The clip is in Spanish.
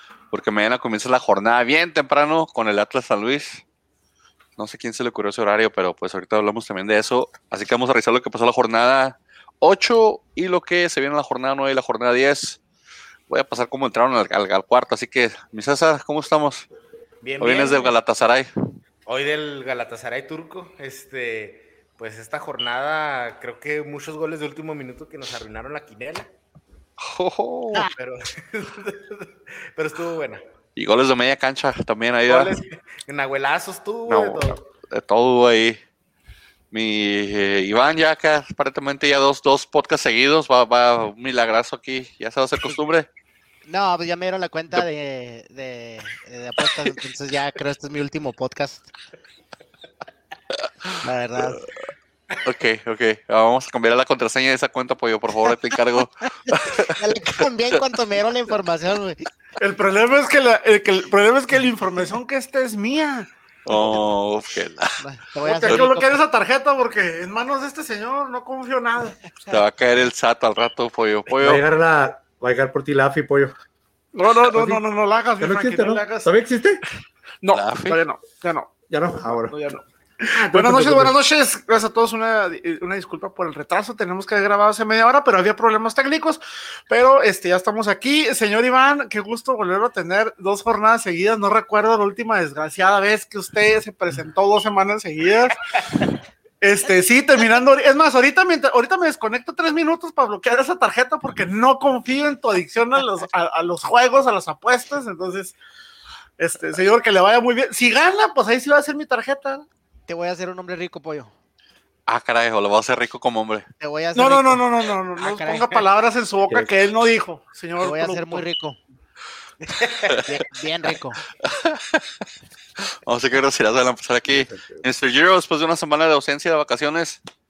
porque mañana comienza la jornada bien temprano con el Atlas San Luis. No sé quién se le ocurrió ese horario, pero pues ahorita hablamos también de eso. Así que vamos a revisar lo que pasó en la jornada 8 y lo que se viene en la jornada 9 y la jornada 10. Voy a pasar cómo entraron al, al, al cuarto, así que, mi César, ¿cómo estamos? Bien, Hoy vienes bien. del Galatasaray. Hoy del Galatasaray turco, este, pues esta jornada, creo que muchos goles de último minuto que nos arruinaron la quinela, Jojo. pero, pero estuvo buena. Y goles de media cancha también ahí. ¿verdad? Goles, nahuelazos tú, No, de todo. de todo ahí. Mi eh, Iván ya acá, aparentemente ya dos, dos podcasts seguidos, va, va un milagrazo aquí, ya se va a hacer costumbre. No, pues ya me dieron la cuenta de, de, de apuestas, entonces ya creo que este es mi último podcast. La verdad. Ok, ok, vamos a cambiar la contraseña de esa cuenta, pollo, por favor, ahí te encargo. Ya le cambié en cuanto me dieron la información, güey. El problema es que la, el, que- el problema es que la información que esta es mía. Oh, que la- Va, Te voy a Porque hacer. yo rico. lo quiero esa tarjeta porque en manos de este señor no confío nada. te va a caer el SAT al rato, pollo, Va a pollo. llegar, la, va a llegar por ti la AFI, pollo. No, no, no, no, no, Pues no la hagas, ¿Ya mi no Frankie, existe, no no? la hagas. ¿Todavía existe? No, ¿La AFI? todavía no, ya no. Ya no, ahora. No, ya no. Buenas noches, buenas noches. Gracias a todos. Una, una disculpa por el retraso. Tenemos que haber grabado hace media hora, pero había problemas técnicos. Pero este, ya estamos aquí. Señor Iván, qué gusto volverlo a tener dos jornadas seguidas. No recuerdo la última desgraciada vez que usted se presentó dos semanas seguidas. Este, sí, terminando. Es más, ahorita, mientras, ahorita me desconecto tres minutos para bloquear esa tarjeta porque no confío en tu adicción a los, a, a los juegos, a las apuestas. Entonces, este, señor, que le vaya muy bien. Si gana, pues ahí sí va a ser mi tarjeta. Te voy a hacer un hombre rico, pollo. Ah, carajo, lo voy a hacer rico como hombre. Te voy a hacer No, no, no, rico. no, no, no, no, Ah, no caray. ponga palabras en su boca Ok. que él no dijo, Te señor. voy a hacer productor. muy rico. Bien, bien rico. Vamos a ver si las van a empezar aquí. Mr. Giro, después de una semana de ausencia de vacaciones,